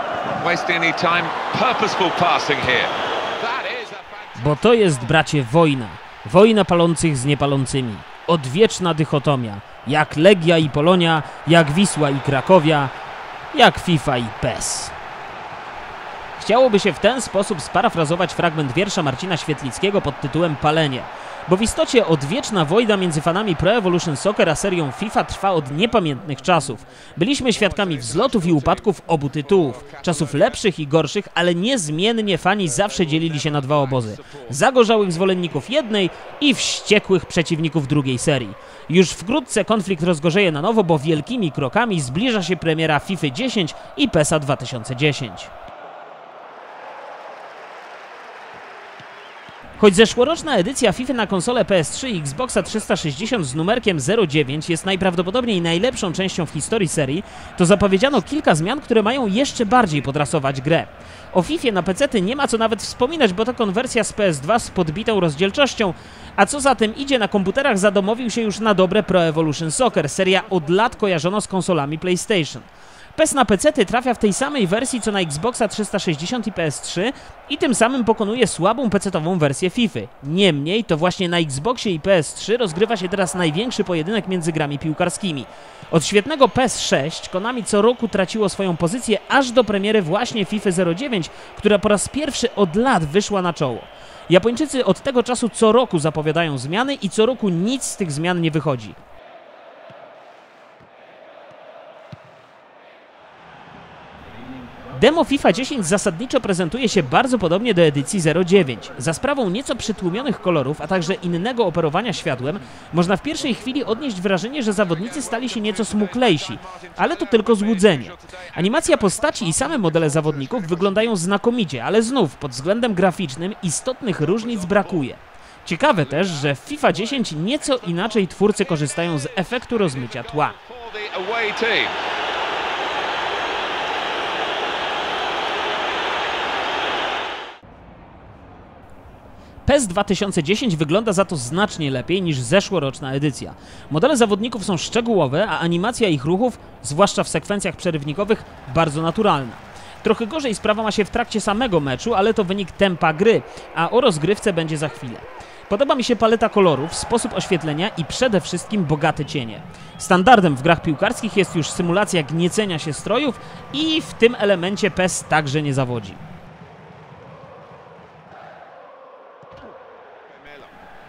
Wasting any time. Purposeful passing here. Bo to jest, bracie, wojna. Wojna palących z niepalącymi. Odwieczna dychotomia. Jak Legia i Polonia, jak Wisła i Krakowia, jak FIFA i PES. Chciałoby się w ten sposób sparafrazować fragment wiersza Marcina Świetlickiego pod tytułem Palenie. Bo w istocie odwieczna wojna między fanami Pro Evolution Soccer a serią FIFA trwa od niepamiętnych czasów. Byliśmy świadkami wzlotów i upadków obu tytułów, czasów lepszych i gorszych, ale niezmiennie fani zawsze dzielili się na dwa obozy. Zagorzałych zwolenników jednej i wściekłych przeciwników drugiej serii. Już wkrótce konflikt rozgorzeje na nowo, bo wielkimi krokami zbliża się premiera FIFA 10 i PESA 2010. Choć zeszłoroczna edycja FIFA na konsolę PS3 i Xboxa 360 z numerkiem 09 jest najprawdopodobniej najlepszą częścią w historii serii, to zapowiedziano kilka zmian, które mają jeszcze bardziej podrasować grę. O FIFA na PC nie ma co nawet wspominać, bo to konwersja z PS2 z podbitą rozdzielczością, a co za tym idzie, na komputerach zadomowił się już na dobre Pro Evolution Soccer, seria od lat kojarzona z konsolami PlayStation. PES na PC trafia w tej samej wersji co na Xboxa 360 i PS3 i tym samym pokonuje słabą PC-ową wersję FIFA. Niemniej to właśnie na Xboxie i PS3 rozgrywa się teraz największy pojedynek między grami piłkarskimi. Od świetnego PES 6 Konami co roku traciło swoją pozycję aż do premiery właśnie FIFA 09, która po raz pierwszy od lat wyszła na czoło. Japończycy od tego czasu co roku zapowiadają zmiany i co roku nic z tych zmian nie wychodzi. Demo FIFA 10 zasadniczo prezentuje się bardzo podobnie do edycji 09. Za sprawą nieco przytłumionych kolorów, a także innego operowania światłem, można w pierwszej chwili odnieść wrażenie, że zawodnicy stali się nieco smuklejsi, ale to tylko złudzenie. Animacja postaci i same modele zawodników wyglądają znakomicie, ale znów pod względem graficznym istotnych różnic brakuje. Ciekawe też, że w FIFA 10 nieco inaczej twórcy korzystają z efektu rozmycia tła. PES 2010 wygląda za to znacznie lepiej niż zeszłoroczna edycja. Modele zawodników są szczegółowe, a animacja ich ruchów, zwłaszcza w sekwencjach przerywnikowych, bardzo naturalna. Trochę gorzej sprawa ma się w trakcie samego meczu, ale to wynik tempa gry, a o rozgrywce będzie za chwilę. Podoba mi się paleta kolorów, sposób oświetlenia i przede wszystkim bogate cienie. Standardem w grach piłkarskich jest już symulacja gniecenia się strojów i w tym elemencie PES także nie zawodzi.